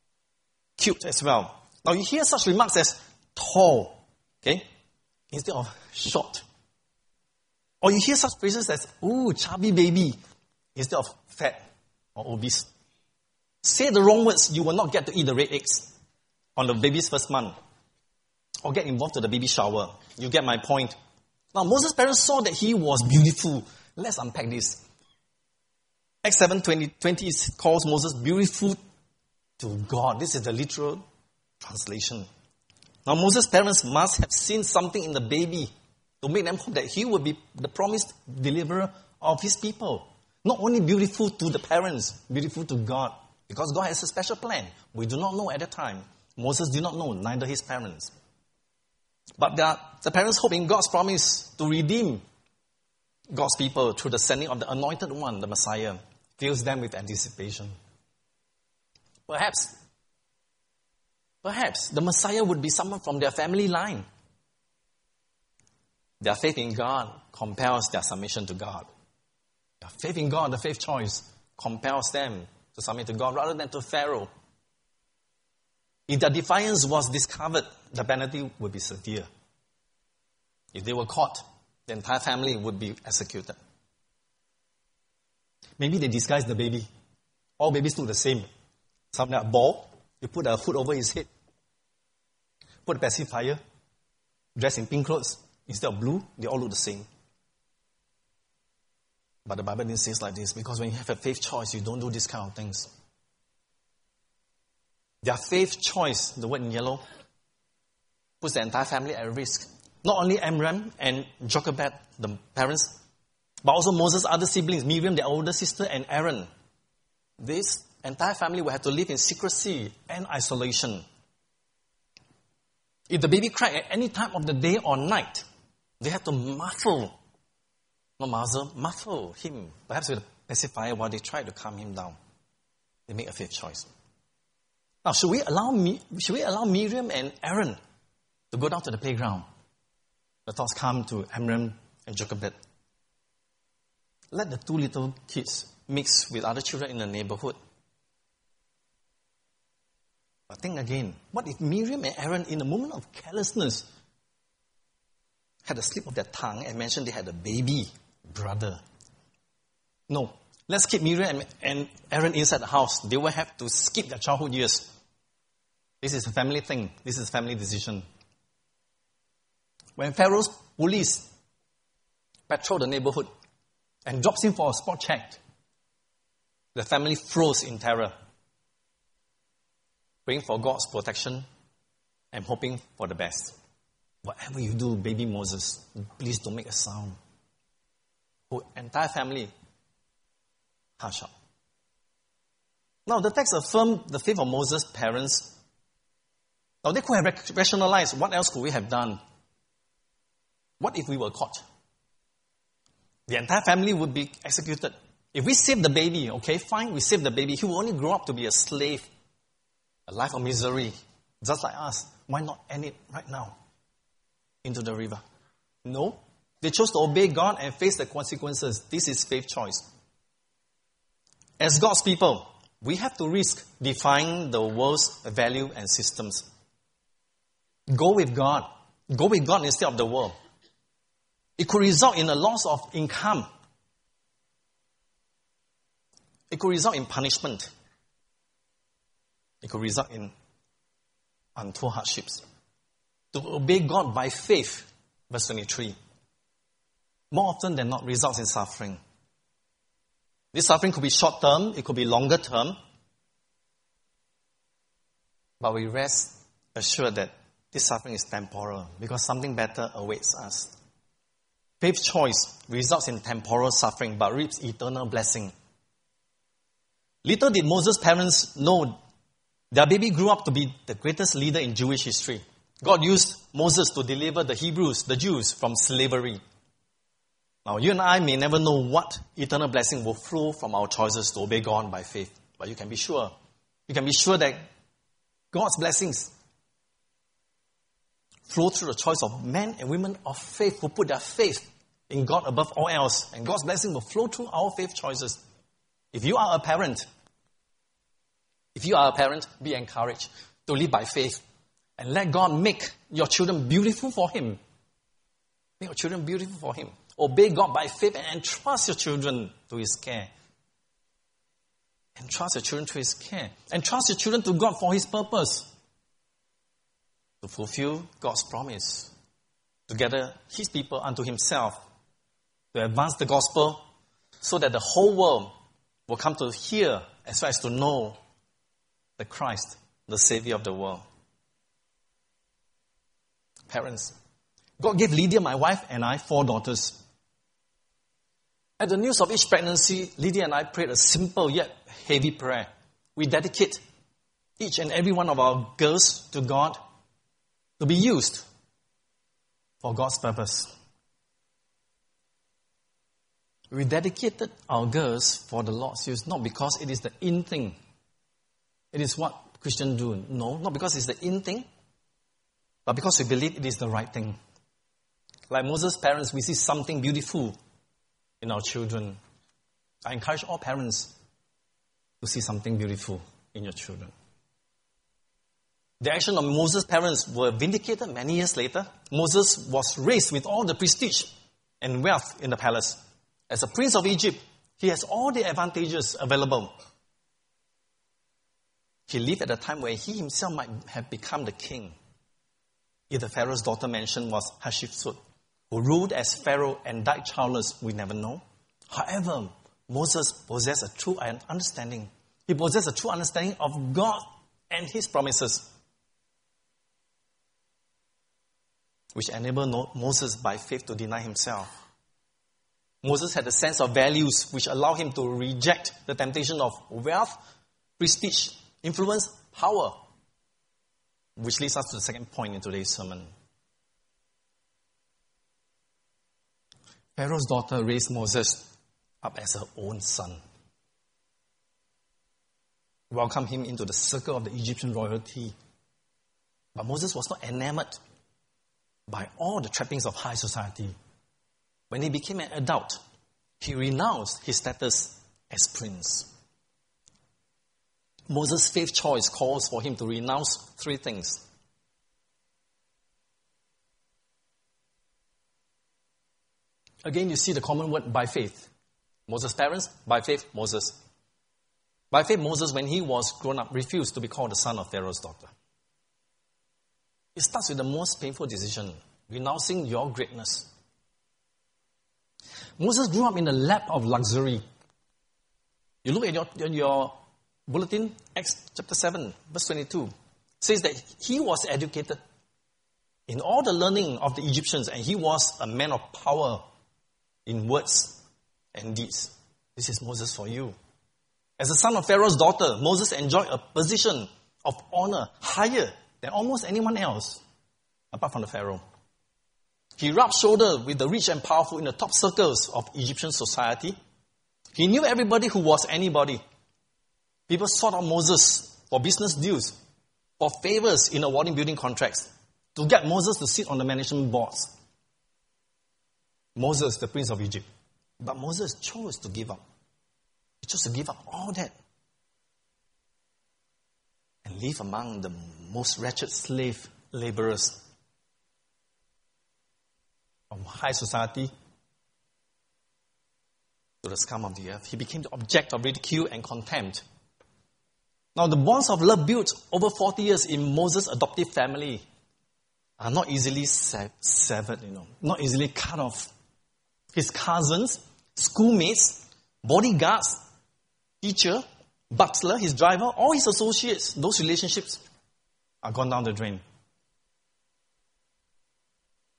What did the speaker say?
Cute as well. Now, you hear such remarks as tall, okay? Instead of short. Or you hear such phrases as, ooh, chubby baby, instead of fat or obese. Say the wrong words, you will not get to eat the red eggs on the baby's first month. Or get involved to the baby shower. You get my point. Now, Moses' parents saw that he was beautiful. Let's unpack this. Acts 7 20, 20 calls Moses beautiful to God. This is the literal translation. Now, Moses' parents must have seen something in the baby to make them hope that he will be the promised deliverer of his people. Not only beautiful to the parents, beautiful to God, because God has a special plan. We do not know at the time. Moses did not know, neither his parents. But the parents hope in God's promise to redeem God's people through the sending of the anointed one, the Messiah, fills them with anticipation. Perhaps, perhaps the Messiah would be someone from their family line their faith in God compels their submission to God. Their faith in God, the faith choice, compels them to submit to God rather than to Pharaoh. If their defiance was discovered, the penalty would be severe. If they were caught, the entire family would be executed. Maybe they disguised the baby. All babies look the same. Some are bald. You put a hood over his head. Put a pacifier. dress in pink clothes. Instead of blue, they all look the same. But the Bible didn't say it like this because when you have a faith choice, you don't do these kind of things. Their faith choice, the word in yellow, puts the entire family at risk. Not only Amram and Jochebed, the parents, but also Moses' other siblings, Miriam, their older sister, and Aaron. This entire family will have to live in secrecy and isolation. If the baby cried at any time of the day or night, they have to muffle, not muzzle, muffle him, perhaps with a pacifier while they try to calm him down. They make a faith choice. Now, should we allow should we allow Miriam and Aaron to go down to the playground? The thoughts come to Amram and Jochebed. Let the two little kids mix with other children in the neighborhood. But think again, what if Miriam and Aaron, in a moment of carelessness, had a slip of their tongue and mentioned they had a baby brother. No. Let's keep Miriam and Aaron inside the house. They will have to skip their childhood years. This is a family thing. This is a family decision. When Pharaoh's police patrol the neighborhood and drops in for a spot check, the family froze in terror, praying for God's protection and hoping for the best. Whatever you do, baby Moses, please don't make a sound. Whole entire family, hush up. Now, the text affirmed the faith of Moses' parents. Now, they could have rationalized what else could we have done? What if we were caught? The entire family would be executed. If we save the baby, okay, fine, we save the baby. He will only grow up to be a slave, a life of misery, just like us. Why not end it right now? Into the river? No. They chose to obey God and face the consequences. This is faith choice. As God's people, we have to risk defying the world's value and systems. Go with God. Go with God instead of the world. It could result in a loss of income. It could result in punishment. It could result in untold hardships. To obey God by faith, verse 23, more often than not results in suffering. This suffering could be short term, it could be longer term, but we rest assured that this suffering is temporal because something better awaits us. Faith choice results in temporal suffering but reaps eternal blessing. Little did Moses' parents know their baby grew up to be the greatest leader in Jewish history. God used Moses to deliver the Hebrews, the Jews, from slavery. Now, you and I may never know what eternal blessing will flow from our choices to obey God by faith, but you can be sure. You can be sure that God's blessings flow through the choice of men and women of faith who put their faith in God above all else. And God's blessing will flow through our faith choices. If you are a parent, if you are a parent, be encouraged to live by faith and let God make your children beautiful for Him. Make your children beautiful for Him. Obey God by faith and entrust your children to His care. Entrust your children to His care. Entrust your children to God for His purpose. To fulfill God's promise. To gather His people unto Himself. To advance the gospel so that the whole world will come to hear as well as to know the Christ, the Savior of the world. Parents, God gave Lydia, my wife, and I four daughters. At the news of each pregnancy, Lydia and I prayed a simple yet heavy prayer. We dedicate each and every one of our girls to God to be used for God's purpose. We dedicated our girls for the Lord's use, not because it is the in thing. It is what Christians do. No, not because it's the in thing, but because we believe it is the right thing. Like Moses' parents, we see something beautiful in our children. I encourage all parents to see something beautiful in your children. The action of Moses' parents were vindicated many years later. Moses was raised with all the prestige and wealth in the palace. As a prince of Egypt, he has all the advantages available. He lived at a time where he himself might have become the king. If the Pharaoh's daughter mentioned was Hatshepsut, who ruled as Pharaoh and died childless, we never know. However, Moses possessed a true understanding. He possessed a true understanding of God and his promises, which enabled Moses by faith to deny himself. Moses had a sense of values which allowed him to reject the temptation of wealth, prestige, influence, power, which leads us to the second point in today's sermon. Pharaoh's daughter raised Moses up as her own son. Welcomed him into the circle of the Egyptian royalty. But Moses was not enamored by all the trappings of high society. When he became an adult, he renounced his status as prince. Moses' faith choice calls for him to renounce three things. Again, you see the common word by faith. Moses' parents, by faith, Moses. By faith, Moses, when he was grown up, refused to be called the son of Pharaoh's daughter. It starts with the most painful decision renouncing your greatness. Moses grew up in the lap of luxury. You look at your, your bulletin, Acts chapter 7, verse 22, says that he was educated in all the learning of the Egyptians and he was a man of power in words and deeds. This is Moses for you. As the son of Pharaoh's daughter, Moses enjoyed a position of honor higher than almost anyone else, apart from the Pharaoh. He rubbed shoulders with the rich and powerful in the top circles of Egyptian society. He knew everybody who was anybody. People sought out Moses for business deals, for favors in awarding building contracts, to get Moses to sit on the management boards. Moses, the prince of Egypt. But Moses chose to give up. He chose to give up all that and live among the most wretched slave laborers from high society to the scum of the earth. He became the object of ridicule and contempt. Now, the bonds of love built over 40 years in Moses' adoptive family are not easily severed, you know, not easily cut off. His cousins, schoolmates, bodyguards, teacher, butler, his driver, all his associates, those relationships are gone down the drain.